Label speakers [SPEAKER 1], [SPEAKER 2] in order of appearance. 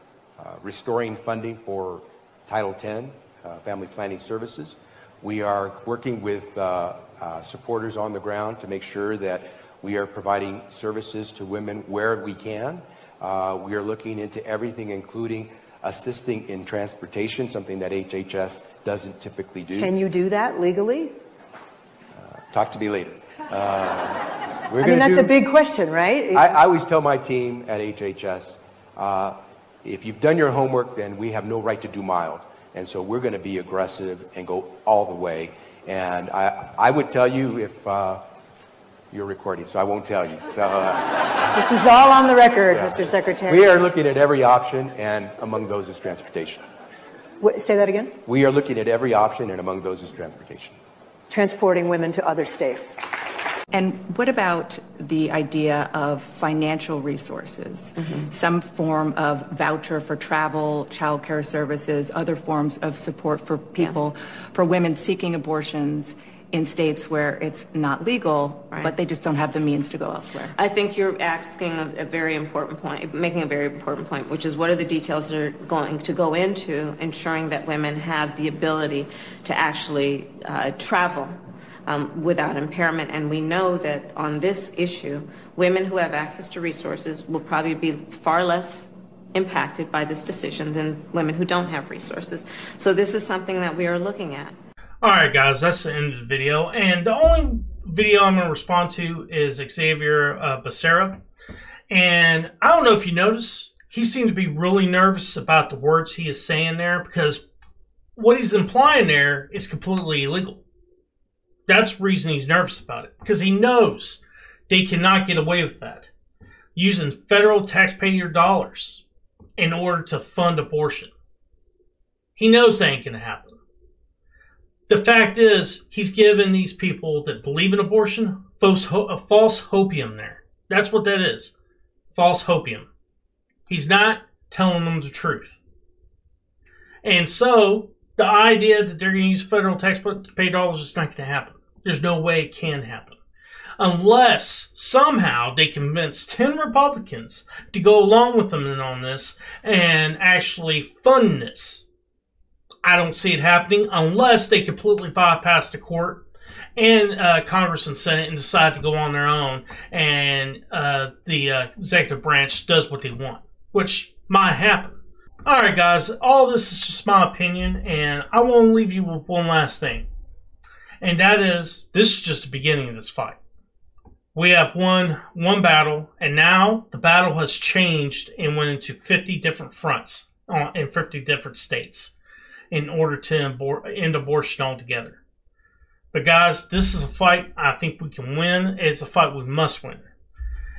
[SPEAKER 1] uh, restoring funding for Title X, uh, family planning services. We are working with uh, uh, supporters on the ground to make sure that we are providing services to women where we can. Uh, we are looking into everything, including assisting in transportation, something that HHS doesn't typically do.
[SPEAKER 2] Can you do that legally?
[SPEAKER 1] Uh, talk to me later. Uh,
[SPEAKER 2] I mean, that's do, a big question, right?
[SPEAKER 1] I, I, always tell my team at HHS, uh, if you've done your homework, then we have no right to do mild. And so we're going to be aggressive and go all the way. And I, I would tell you if uh, you're recording, so I won't tell you. So uh,
[SPEAKER 2] this is all on the record, yeah. Mr. Secretary.
[SPEAKER 1] We are looking at every option, and among those is transportation.
[SPEAKER 2] What, say that again.
[SPEAKER 1] We are looking at every option, and among those is transportation.
[SPEAKER 2] Transporting women to other states.
[SPEAKER 3] And what about the idea of financial resources? Mm-hmm. Some form of voucher for travel, child care services, other forms of support for people, yeah. for women seeking abortions in states where it's not legal, right. but they just don't have the means to go elsewhere.
[SPEAKER 4] I think you're asking a, a, very important point, making a very important point, which is what are the details that are going to go into ensuring that women have the ability to actually uh, travel um, without impairment. And we know that on this issue, women who have access to resources will probably be far less impacted by this decision than women who don't have resources. So this is something that we are looking at.
[SPEAKER 5] Alright guys, that's the end of the video. And the only video I'm going to respond to is Xavier uh, Becerra. And I don't know if you notice, he seemed to be really nervous about the words he is saying there because what he's implying there is completely illegal. That's the reason he's nervous about it. Because he knows they cannot get away with that. Using federal taxpayer dollars in order to fund abortion. He knows that ain't going to happen the fact is, he's given these people that believe in abortion false, a false hopium there. That's what that is. False hopium. He's not telling them the truth. And so, the idea that they're going to use federal taxpayer pay dollars is not going to happen. There's no way it can happen. Unless somehow they convince 10 Republicans to go along with them on this and actually fund this. I don't see it happening unless they completely bypass the court and uh, Congress and Senate and decide to go on their own, and uh, the uh, executive branch does what they want, which might happen. All right, guys, all this is just my opinion, and I want to leave you with one last thing. And that is this is just the beginning of this fight. We have won one battle, and now the battle has changed and went into 50 different fronts in 50 different states in order to end abortion altogether. But guys, this is a fight I think we can win. It's a fight we must win.